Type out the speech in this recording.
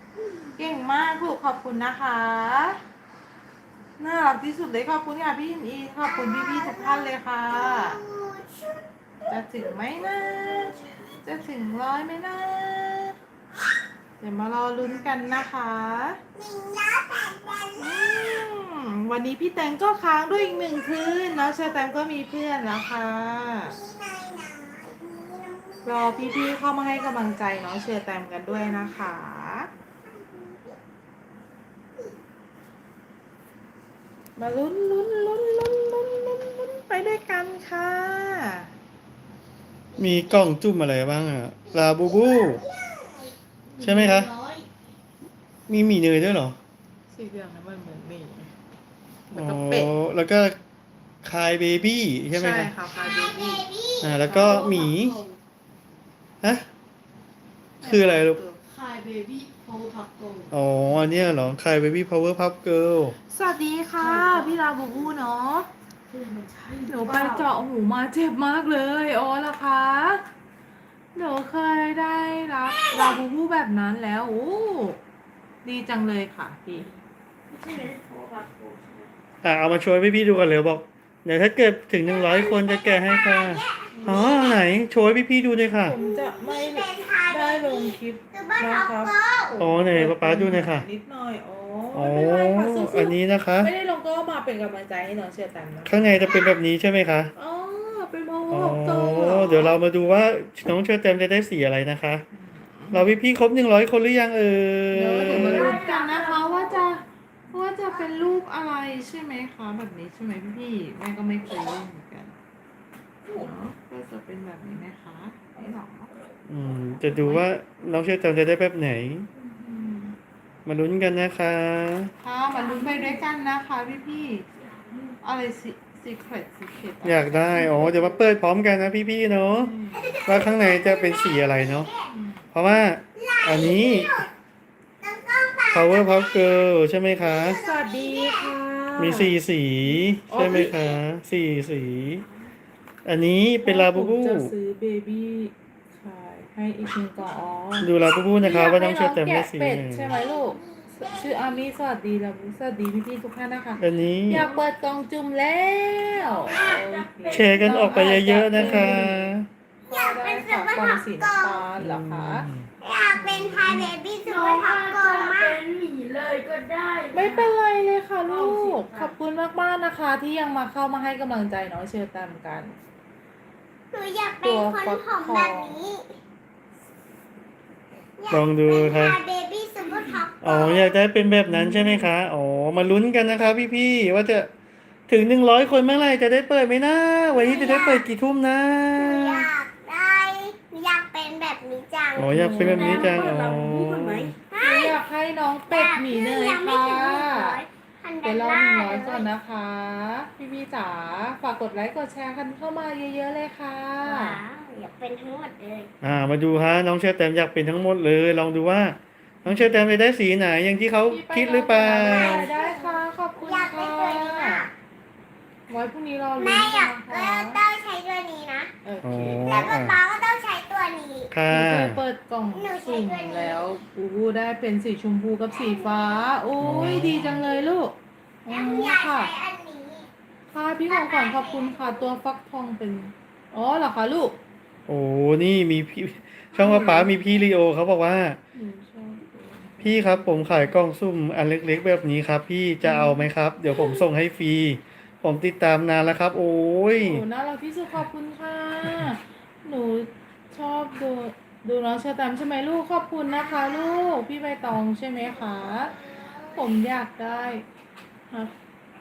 เก่งมากลูกขอบคุณนะคะน่ารักที่สุดเลยขอบคุณค่ะพี่อินอินขอบคุณพี่ๆทุกท่านเลยค่ะ จะถึงไหมนะ จะถึงร้อยไหมนะ เดี๋ยวมารอลุ้นกันนะคะอืมวันนี้พี่แตงก็ค้างด้วยอีกหนึ่งคืนแล้วชอแตมก็มีเพื่อนแล้วค่ะรอพี่ๆเข้ามาให้กำลังใจน้องเชอแตมกันด้วยนะคะมาลุ้นลุ้นลุ้นลุ้นลุ้นลุ้นลุ้น ไปด้วยกันค่ะ มีกล่องจุ่มอะไรบ้างอะลาบูบู ใช่ไหมคะ มีหมี่เนยด้วยเหรอสีเหลืองนั้นมันเหมือนหมีแล้วอ๋อก็เป็ดแล้วก็คายเบบี้ใช่ไหมคะค่ะคาเบบี้อ่า แล้วก็หมีฮะคืออะไรลูกคายเบบี้โฟพักโกอ๋ออันเนี้ยเหรอคายเบบี้พาวเวอร์พับเกิลสวัสดีค่ะ พี่ลาบูบูเนาะคือมันใช่ หนูไปเจาะหูมาเจ็บมากเลยอ๋อเหรอคะหนูเคยได้รับลาบูบูแบบนั้นแล้วโอ้ดีจังเลยค่ะพี่ไม่ใช่ไหมโฟพักโกใช่ไหมอะเอามาโชว์ให้พี่ๆดูกันเร็วบอกเดี๋ยวถ้าเกิดถึงหนึ่งร้อยคนจะแกะให้ค่ะอ๋อไหนโชว์ให้พี่ๆดูเลยค่ะผมจะไม่ได้ลงคลิปนะครับอ๋อไหนป๊าป๊าดูหน่อยค่ะนิดหน่อยอ๋อ อ๋อ ไม่เป็นไรค่ะสู้ๆอันนี้นะคะ ไม่ได้ลงก็มาเป็นกำลังใจให้น้องเชื่อตันนะข้างในจะเป็นแบบนี้ใช่ไหมคะ อ๋อเป็นโมโหอ๋อโตหรอเดี๋ยวเรามาดูว่าน้องเชอเต็มจะได้สีอะไรนะคะ เราพี่ๆครบหนึ่งร้อยคนหรือยังเอ่เดี๋ยวเดี๋ยวมายลุ้นยกันนะคะว่าจะว่าจะเป็นรูปอะไรใช่ไหมคะแบบนี้ใช่ไหมพี่พี่ๆแม่ก็ไม่เคยเล่นเหมือนกันเนาะก็จะเป็นแบบนี้นะคะไม่หรอกอืมจะดูว่าน้องเชอเต็มจะได้แบบไหนอืม มาลุ้นกันนะคะ ค่ะมาลุ้นไปด้วยกันนะคะพี่พี่ๆอะไรสิซีเครตซีเครตอยากได้อ๋อเดี๋ยวมาเปิดพร้อมกันนะพี่ๆเนาะว่าข้างในจะเป็นสีอะไรเนาะเพราะว่าอันนี้ power puff girl ใช่ไหมคะ สวัสดีค่ะมีสี่สีใช่ไหมคะสี่สี อันนี้เป็นลาบูบู ผมจะซื้อเบบี้ขาย ให้อีกหนึ่งกล่องอ๋อดูลาบูบูนะคะว่าน้องเชอเต็มได้สีเป็ไหดนใช่ไหมลูก ชื่ออามีสวัสดีลาบูสวัสดีพี่ๆทุกท่านนะคะ อันนี้ อยากเปิดกล่องจุ่มแล้วโอเคแชร์กันออกไปเยอะๆนะคะก็ได้ค่ะกล่องสีน้ำตาลเหรอคะ อยากเป็นพายเบบี้ซูน้เปอองร์ท็ออาปจโกจะมาเป็กนหมีเลยก็ได้ไม่เป็นไรเลยค่ะลูก ขอบคุณมากๆนะคะ ที่ยังมาเข้ามาให้กำลังใจน้องเชอร์แตมกัน หนูอยากเป็นคนผมแบบนี้ ลองดูเป็นค่ะพายเบบี้ซูเปอร์ท็อปอ๋ออยากได้เป็นแบบนั้นใช่ไหมคะอ๋อมาลุ้นกันนะคะพี่ๆว่าจะถึงหนึ่งร้อยคนเมื่อไหร่จะได้เปิดไหมนะ วันนี้จะได้เปิดกี่ทุ่มนะหนูอยากได้หนูอยากเป็นแบบนี้จังอ๋ออยากเป็นแบบนี้จังอ๋อเราพูดกันไหมหนูอยากให้น้องเป็ดหมีเนยยังไม่ค่ะถึงหนึ่งร้อย พันไปดอลรอลาหนึ่งร์ร้อยก่อนเลยนะคะ พี่พี่ๆจ๋าฝากกดไลค์กดแชร์กันเข้ามาเยอะๆเลยค่ะว้าวอยากเป็นทั้งหมดเลยอ่ามาดูฮะน้องเชอแตมอยากเป็นทั้งหมดเลย ลองดูว่า น้องเชอแตมจะได้สีไหนอย่างที่เขาคิดหรือเปล่า ได้ค่ะขอบคุณอยากเป็ค่ะนตัวนี้ค่ะ ไว้พรุ่งนี้รอลุ้แม่นอกัยานกนะเอคะอต้องใช้ตัวนี้นะโออ๋อเคแต่ป๊าป๊าก็ต้องใช้ตัวนี้ค่ะหนูเคยเปิดกล่องสุ่มแล้วบูบูได้เป็นสีชมพูกับสีฟ้า โอ้ยดีจังเลยลูกอืแล้วหนูมอยากค่ะ ใช้อันนี้ค่ะพี่ของขวัญขอบคุณค่ะตัวฟักทองเป็น อ๋อเหรอคะลูกโอ้นี่มีพี่ ช่องว่าป๋ามีพี่ลีโอเขาบอกว่าหนูชอบตัวพี่ครับผมขายกล่องซุ่มอันเล็กๆแบบนี้ครับ พี่จะเอาไหมครับ เดี๋ยวผมส่งให้ฟรี ผมติดตามนานแล้วครับ โอ้ยหนูน่ารักที่สุดขอบคุณค่ะ หนูชอบดูดูน้องเชอแตมใช่ไหมลูกขอบคุณนะคะ ลูกพี่ใบตองใช่ไหมคะผมอยากได้ฮัก